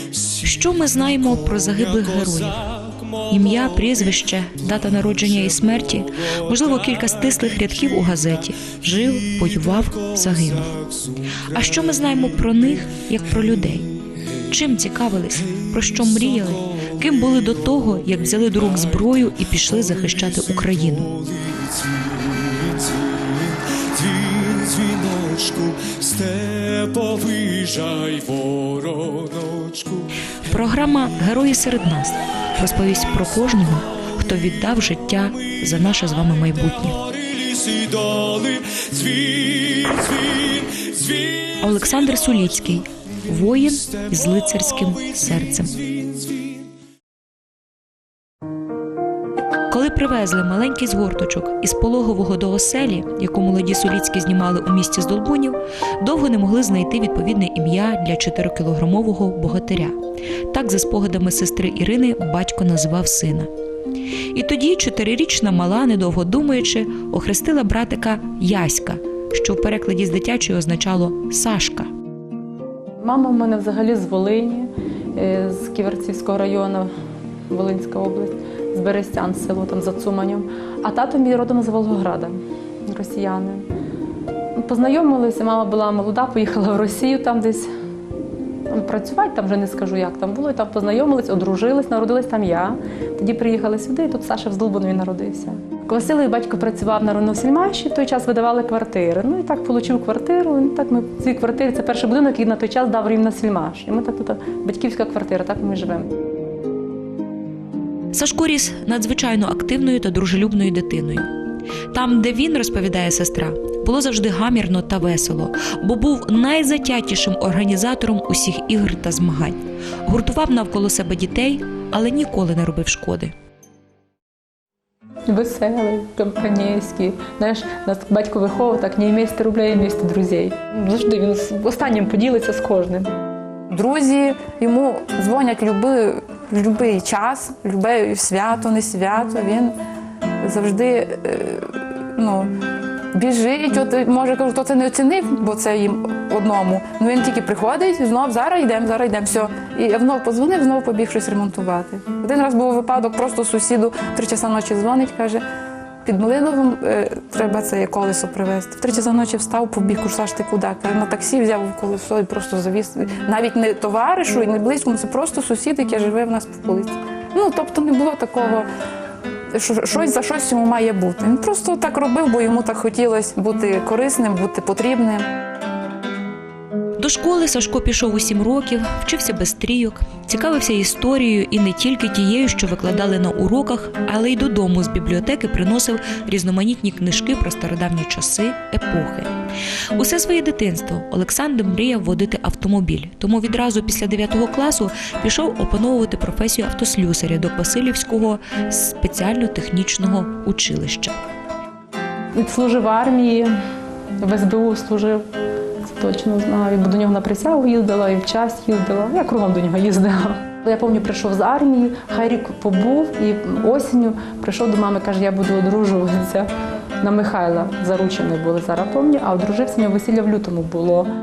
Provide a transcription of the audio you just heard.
Що ми знаємо про загиблих героїв? Ім'я, прізвище, дата народження і смерті, можливо, кілька стислих рядків у газеті. Жив, воював, загинув. А що ми знаємо про них як про людей? Чим цікавились, про що мріяли, ким були до того, як взяли до рук зброю і пішли захищати Україну? Дзвіночку, степовий жай вороночку. Програма Герої серед нас розповість про кожного, хто віддав життя за наше з вами майбутнє. Олександр Суліцький, воїн із лицарським серцем. Привезли маленький згорточок із пологового до оселі, яку молоді Суліцькі знімали у місті Здолбунів, довго не могли знайти відповідне ім'я для 4-кілограмового богатиря. Так, за спогадами сестри Ірини, батько називав сина. І тоді чотирирічна мала, недовго думаючи, охрестила братика Яська, що в перекладі з дитячої означало Сашка. Мама в мене взагалі з Волині, е, з Ківерцівського району, Волинська область, з Берестян, село там за Цуманем. А тато мій родом з Волгограда, росіянин. Познайомилися, мама була молода, поїхала в Росію там десь працювати, там вже не скажу, як там було. І там познайомились, одружились, народилась там я. Тоді приїхали сюди, і тут Саша в Здолбунові народився. Василий батько працював на Роносільмаші, в той час видавали квартири. Ну і так отримав квартиру. І так ми в цій квартирі це перший будинок, який на той час дав рівна Сільмаш. І ми так тут батьківська квартира, так ми живемо. Сашко ріс надзвичайно активною та дружелюбною дитиною. Там, де він, розповідає сестра, було завжди гамірно та весело, бо був найзатятішим організатором усіх ігор та змагань. Гуртував навколо себе дітей, але ніколи не робив шкоди. Веселий, компанійський. Знаєш, нас батько виховував так, не місце рублей, місце друзей. Завжди він останнім поділиться з кожним. Друзі йому дзвонять люби, в будь-який час, любе свято, не свято. Він завжди е, ну, біжить. От, може, кажу, хто це не оцінив, бо це їм одному. Ну він тільки приходить, знов зараз йдемо, зараз йдемо, все. І знов подзвонив, знов побіг щось ремонтувати. Один раз був випадок, просто сусіду три часа ночі дзвонить, каже. Під Млиновим е, треба це колесо привезти. Втричі за ночі встав, побіг, ти куди? На таксі взяв колесо і просто завіз. Навіть не товаришу і не близькому, це просто сусід, який живе в нас по вулиці. Ну, тобто не було такого, що щось за щось йому має бути. Він просто так робив, бо йому так хотілося бути корисним, бути потрібним. До школи Сашко пішов у сім років, вчився без трійок, цікавився історією і не тільки тією, що викладали на уроках, але й додому з бібліотеки приносив різноманітні книжки про стародавні часи, епохи. Усе своє дитинство Олександр мріяв водити автомобіль, тому відразу після 9 класу пішов опановувати професію автослюсаря до Васильівського спеціально-технічного училища. Відслужив в армії, в СБУ служив. Точно знаю. Бо до нього на присягу їздила і в час їздила. Я кругом до нього їздила. Я пам'ятаю, прийшов з армії, хай рік побув і осінню прийшов до мами, каже, я буду одружуватися на Михайла. Заручені були зараз пам'ятаю, а одружився, нього весілля в лютому було.